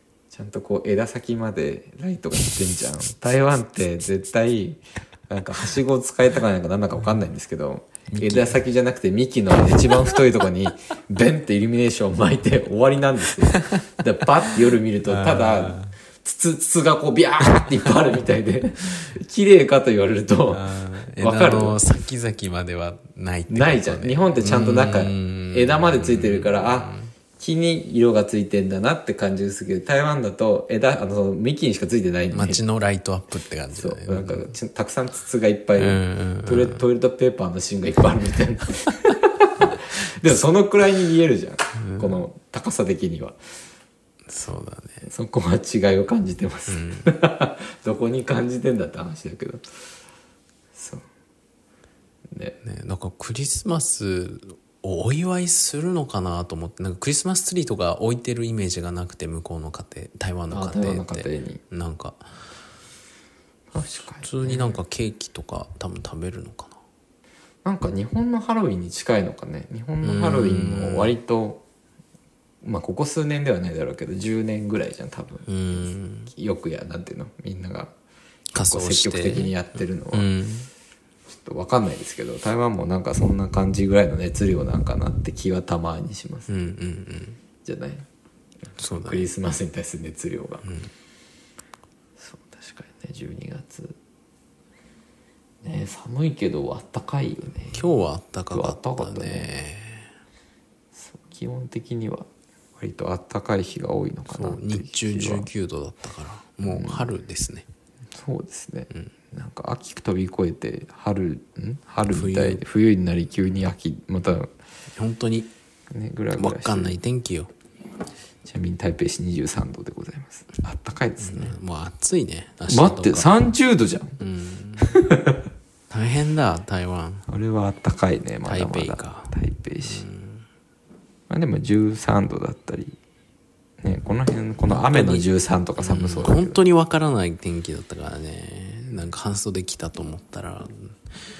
ちゃんとこう枝先までライトが出てんじゃ ん台湾って絶対なんかはしごを使えたかなんかなんだか分かんないんですけど枝先じゃなくて幹の一番太いとこ にベンってイルミネーションを巻いて終わりなんですよでバッて夜見るとただ筒筒がこうビャーっていっぱいあるみたいで綺麗かと言われるとわか枝るの先々まではないってことねないじゃん日本ってちゃんと中うん枝までついてるからあ木に色がついてんだなって感じですけど台湾だと枝あの幹にしかついてないんで街のライトアップって感じそだねうなんかちたくさん筒がいっぱいうんうんトイレトイレットペーパーの芯がいっぱいあるみた いなでもそのくらいに見えるじゃん、この高さ的にはそうだねそこは違いを感じてます、 どこに感じてんだって話だけどそうねねなんかクリスマスをお祝いするのかなと思ってなんかクリスマスツリーとか置いてるイメージがなくて向こうの家庭台湾のあ家台湾庭のって家庭になんか確かに普通になんかケーキとか多分食べるのかななんか日本のハロウィンに近いのかね日本のハロウィンも割とまあここ数年ではないだろうけど10年ぐらいじゃん多分うんよくやなんていうのみんなが仮こ装うして積極的にやってるのはうちょんっと分かんないですけど台湾もなんかそんな感じぐらいの熱量なんかなって気はたまにしますうんうんうんじゃないそうだクねリスマスに対する熱量が、そう確かにね12月ね寒いけどあったかいよね今日はあったかか今日はあったかっかったたねそう基本的には割と暖かい日が多いのかなそうっていう日中気は19度だったからもう春ですね、そうですね、なんか秋飛び越えて春ん春みたい冬で冬になり急に秋また本当にねぐらいぐわらいかんない天気よ、ちなみに台北市23度でございますあったかいですね、うんもう暑いね明日待ってとか30度じゃん、大変だ台湾あれはあったかいねまだまだ台北か台北市、まあでも13度だったりねこの辺この雨の13とか寒そうだけど本当にわからない天気だったからねなんか半袖来たと思ったら